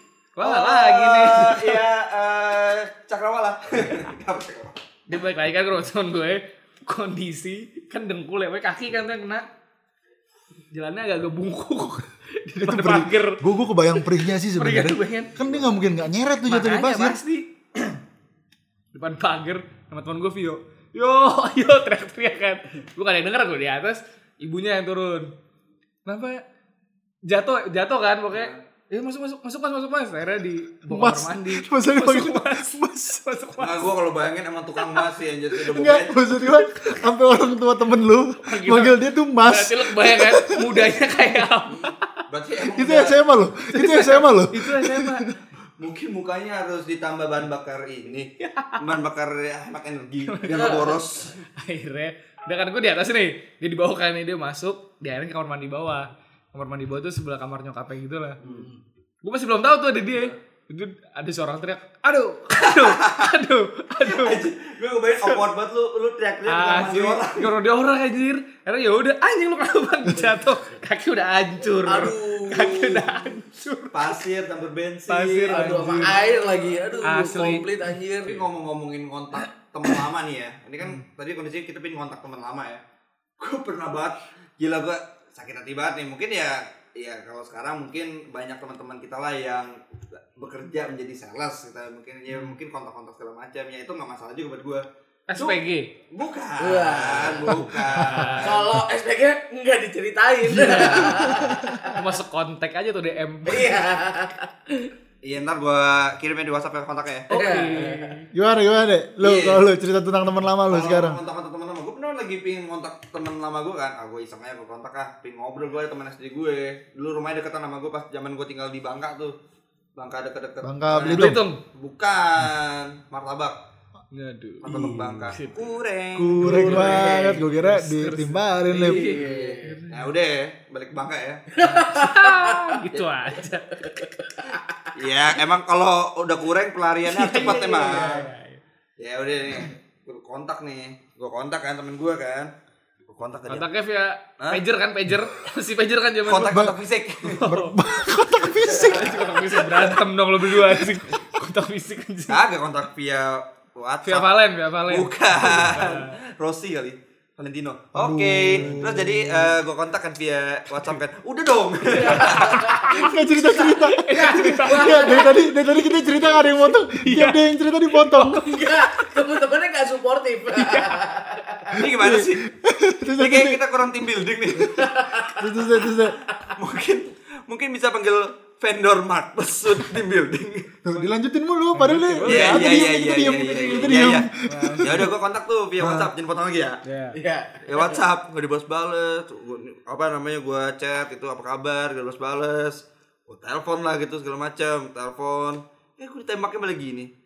Wah lagi nih. Eh, Ya, eh, cakrawala. Apa cakrawala? Dia balik lagi kan ke rumah temen gue. Kondisi kan dengkul ya, weh, kaki kan tuh yang kena. Jalannya agak agak bungkuk di depan parkir. Gue gue kebayang perihnya sih Perikatan sebenarnya. pengen. Kan dia nggak mungkin nggak nyeret tuh jatuh di Makanya pasir. pasti. depan pagar sama teman gue Vio. Yo, yo teriak-teriak kan. Gue gak ada yang denger gue di atas. Ibunya yang turun. Kenapa? ya? Jatuh, jatuh kan pokoknya. Eh masuk masuk masuk mas masuk mas. Akhirnya di bawah Mas. kamar mandi. Mas, ada panggil- mas. Masuk mas. Nah, gue kalau bayangin emang tukang mas sih yang jadi udah Enggak, maksud gue sampai orang tua temen lu manggil dia tuh mas. Berarti lu kebayang kan mudanya kayak apa? Berarti emang Itu udah- SMA lo, itu SMA lo. Itu SMA. mungkin mukanya harus ditambah bahan bakar ini. Bahan bakar ya, hemat energi biar nggak boros. Akhirnya, udah kan gue di atas nih. Dia di bawah kan nih, dia masuk, dia akhirnya ke kamar mandi bawah. Kamar mandi bawah tuh sebelah kamar nyokapnya gitu lah. Hmm. Gue masih belum tahu tuh ada dia. Itu ada seorang teriak, aduh, aduh, aduh, aduh. Ah, Gue ngebayangin awkward banget lu lu teriak-teriak di kamar mandi Anjir, orang. kalau dia orang anjir. Karena ya udah anjing lu kenapa Bang? jatuh, kaki udah hancur. Aduh. Kaki udah hancur. Pasir campur bensin. Pasir, Aduh, Aduh sama air lagi. Aduh Asli. komplit anjir. Tapi ngomong-ngomongin kontak teman lama nih ya. Ini kan tadi kondisi kita pin kontak teman lama ya. Gue pernah banget gila gue sakit hati banget nih. Mungkin ya ya kalau sekarang mungkin banyak teman-teman kita lah yang bekerja menjadi sales kita mungkin ya mungkin kontak-kontak segala macam ya itu nggak masalah juga buat gue SPG. bukan Wah. bukan Kalau SPG nggak diceritain. Iya. Masuk kontak aja tuh DM. Iya. iya ntar gue kirimnya di WhatsApp ya kontaknya ya Gimana gimana deh? Lu Iya. kalau lu cerita tentang teman lama lu Kalau sekarang. kontak-kontak teman lama gue pernah lagi pingin kontak teman lama gue kan ah gue iseng aja gue kontak ah pingin ngobrol gue ada teman SD gue dulu rumahnya deketan sama gue pas zaman gue tinggal di Bangka tuh Bangka deket-deket Bangka Nah, Belitung. Belitung. bukan martabak Aduh. martabak Bangka kureng Kurang Kurang. banget, gue kira ditimbalin deh. ya udah ya, balik ke Bangka ya gitu aja. ya emang kalau udah kureng pelariannya harus cepat Iya, Iya, emang ya udah nih gue kontak nih gue kontak kan temen gue kan gue kontak ke dia. Kontaknya via pager kan pager. Si pager kan zaman Kontak kontak fisik. Anjing, kontak fisik berantem dong lo berdua anjing. Kontak fisik anjing. Kagak kontak via WhatsApp. Via Valen, via Valen. Bukan. Rossi kali. Valentino. Oke. Terus jadi eh, gua kontak kan via WhatsApp kan. Udah dong. Nggak cerita cerita. Iya dari tadi dari tadi kita cerita nggak ada yang potong. Iya. Tiap ada yang cerita dipotong. Enggak, temen-temennya gak suportif. Ini gimana sih? Ini kayak kita kurang team building nih. Terus terus terus, terus. mungkin mungkin bisa panggil vendor Mark Pesut team building. Tuh, dilanjutin mulu padahal nih. Iya iya kita iya diem, iya kita diem, iya, iya, iya, kita diem. iya. Ya udah gua kontak tuh via WhatsApp, jangan potong lagi ya. Ya. Iya. Ya WhatsApp, gua dibalas balas, apa namanya gua chat itu apa kabar, gak dibalas balas. Gua telepon lah gitu segala macam, telepon. Eh gua ditembaknya malah gini.